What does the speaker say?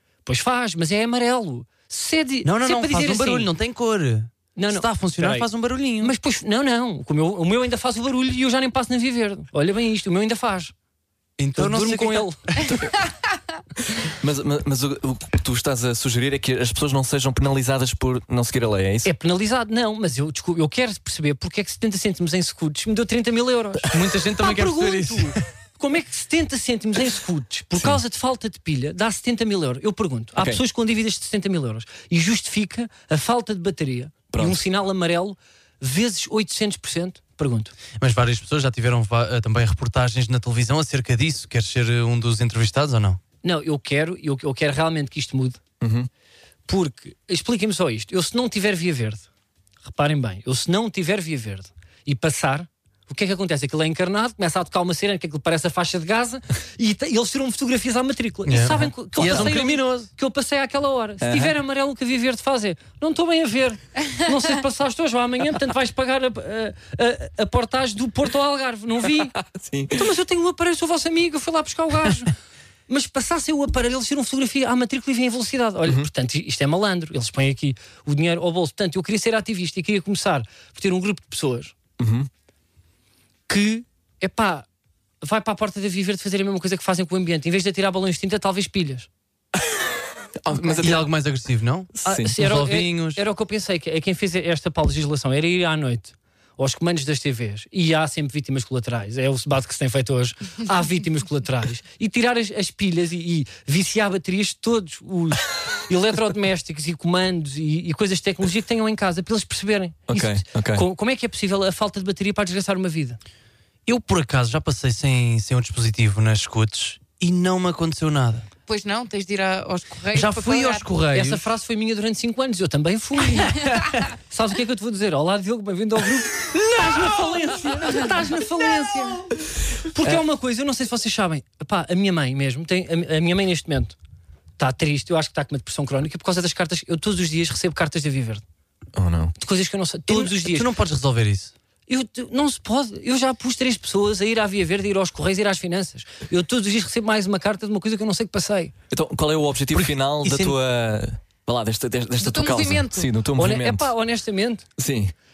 Pois faz, mas é amarelo. Se é de, Não, não, se é não, para faz dizer um barulho, assim, não tem cor. Não, Se não. está a funcionar, Peraí. faz um barulhinho. Mas pois, não, não. O meu, o meu ainda faz o barulho e eu já nem passo na Via Verde. Olha bem isto, o meu ainda faz. então Eu não durmo sei com o que é que- ele. Mas, mas- mas o, o que tu estás a sugerir é que as pessoas não sejam penalizadas por não seguir a lei, é isso? É penalizado, não, mas eu, desculpa, eu quero perceber porque é que 70 cêntimos em secudos me deu 30 mil euros. é. Muita gente Pá, também quer Ah, pergunto, perceber isso. como é que 70 cêntimos em secudos por causa de falta de pilha dá 70 mil euros? Eu pergunto. Há Ok. pessoas com dívidas de 70 mil euros e justifica a falta de bateria Pronto. e um sinal amarelo vezes 800%? Pergunto. Mas várias pessoas já tiveram va- eh, também reportagens na televisão acerca disso. Queres ser eh, um dos entrevistados ou não? Não, eu quero, eu, eu quero realmente que isto mude. Uhum. Porque, expliquem-me só isto, eu se não tiver via verde, reparem bem, eu se não tiver via verde e passar, o que é que acontece? Aquilo é encarnado, começa a tocar uma sirene, que aquilo parece a faixa de Gaza, e, t- e eles tiram fotografias à matrícula. E É. sabem que, que eu E és um passei ali- criminoso. que eu passei àquela hora. Se tiver amarelo, o que a via verde faz é, não estou bem a ver, não sei se passaste hoje ou amanhã, portanto vais pagar a, a, a- a portagem do Porto ao Algarve, não vi? Sim. Então, mas eu tenho o aparelho, sou vosso amigo, eu fui lá buscar o gajo. Mas passassem o aparelho, eles tiram fotografia à matrícula e vêm a velocidade. Olha, portanto, isto é malandro. Eles põem aqui o dinheiro ao bolso. Portanto, eu queria ser ativista e queria começar por ter um grupo de pessoas que, é pá, vai para a porta da Viver de fazer a mesma coisa que fazem com o ambiente. Em vez de atirar balões de tinta, talvez pilhas. Oh, Mas E algo mais agressivo, não? Ah, Sim. se era, Uns o- é- ovinhos. era o que eu pensei, que é quem fez esta para a legislação era ir à noite aos comandos das TVs e há sempre vítimas colaterais. É o debate que se tem feito hoje. Há vítimas colaterais. E tirar as, as pilhas e, e viciar baterias de todos os eletrodomésticos e comandos e, e coisas de tecnologia que tenham em casa para eles perceberem. Ok, ok. co- Como é que é possível a falta de bateria para desgraçar uma vida? Eu, por acaso, já passei sem, sem um dispositivo nas escutes e não me aconteceu nada. Pois não, tens de ir a- aos correios. Já para fui pagar. aos correios. Essa frase foi minha durante 5 anos. Eu também fui. Sabes o que é que eu te vou dizer? Olá, Diogo, bem-vindo ao grupo. Estás na falência! Estás na falência! Porque é uma coisa, eu não sei se vocês sabem. Epá, a minha mãe mesmo, tem, a, a minha mãe neste momento está triste, eu acho que está com uma depressão crónica por causa das cartas. Eu todos os dias recebo cartas da Viver. Oh, não. De coisas que eu não sei. Todos os dias. Tu não podes resolver isso. Eu, tu- não se pode. Eu já pus três pessoas a ir à Via Verde, a ir aos Correios, a ir às Finanças. Eu todos os dias recebo mais uma carta de uma coisa que eu não sei que passei. Então, qual é o objetivo final da isso é- tua. Vá lá, desta, desta, desta Do tua teu causa? movimento. Sim, do teu Um Hone- movimento. epá, honestamente, Sim.